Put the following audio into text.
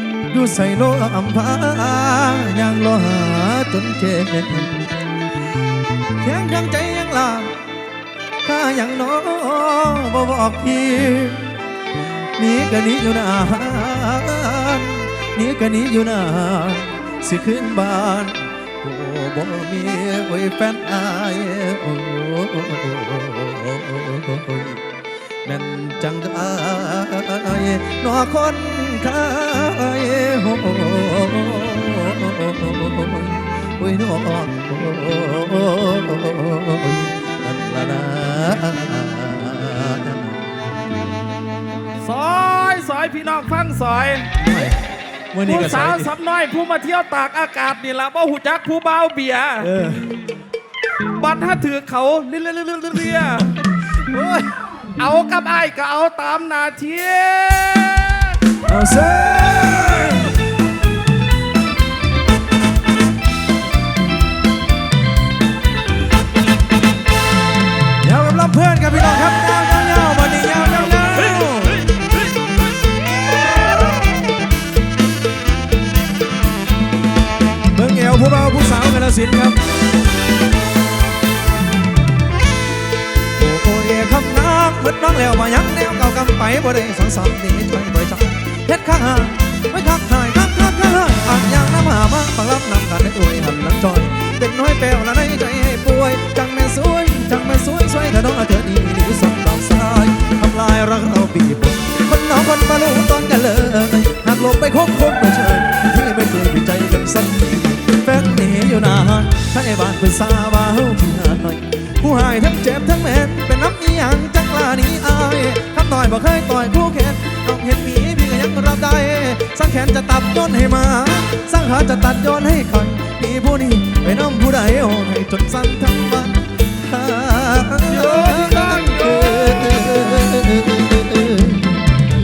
อยู่ใส่โลอำพายังรอหาจนเจ็บแข็งทั้งใจยังลามข้ายังน้อบ่บอกพี่หนีก็นี้อยู่นา นหนีก็หนีอยู่นานสิขึ้นบ้านโอ้บ่มีไว้แฟนอายโอ้ยแม่นจังได้นอคนขายโอ้ยน้องนั่นละนะซอยซอยพี่น้องฟังซอย เมื่อนี้ผู้ก็สาวใส่สำน้อยผู้มาเที่ยวตากอากาศนี่ละบ่หูจักผู้เบาวเบียร์เออ บัดถ้าถือเขาเรื่อยๆเรื่อยๆโอ้ยเอากับไอ้ายก็เอาตามหนาทีเอาเซ่ยาวกับลำเพื่อนครับพี่น้องครับยาวยาวยาววันนี้ยาวยาว สินครับโอ้โอ้เอคำนักมืดน้องแล้วมายังแนวเก่ากำไปบ่ได้สองสามนี่ใจบ่จังเฮ็ดข้างห่างไม่ทักทายทักทักทักทายอ่านอย่างน้ำหามาฟังรับนำกันได้อวยหันหลังจอยเด็กน้อยแปลวละในใจให้ป่วย จังแม่สวย จังแม่สวยสวยถ้าน้องเธอดีดีสมดอกสายทำลายรักเราบีบคนน้องคนมาลูตอนกันเลยหากลงไปคบคนไปเชิญ อยู่นานถ้าไอ้บ้านเป็นสาวาเฮาพี่หาหน่อย ผู้หายทั้งเจ็บทั้งแม่นเป็นน้ำอีหยังจังลานี้อายคำต่อยบอกเคยต่อยคู่แขนน้องเห็นหมีพี่ก็ยังรับได้สังแขนจะตัดโยนให้มาสังขาจะตัดโยนให้คอยมีผู้นี้ไปน้องผู้ใดโอ้ให้จนสั้นทั้งวันโอ้ยตั้งเกิน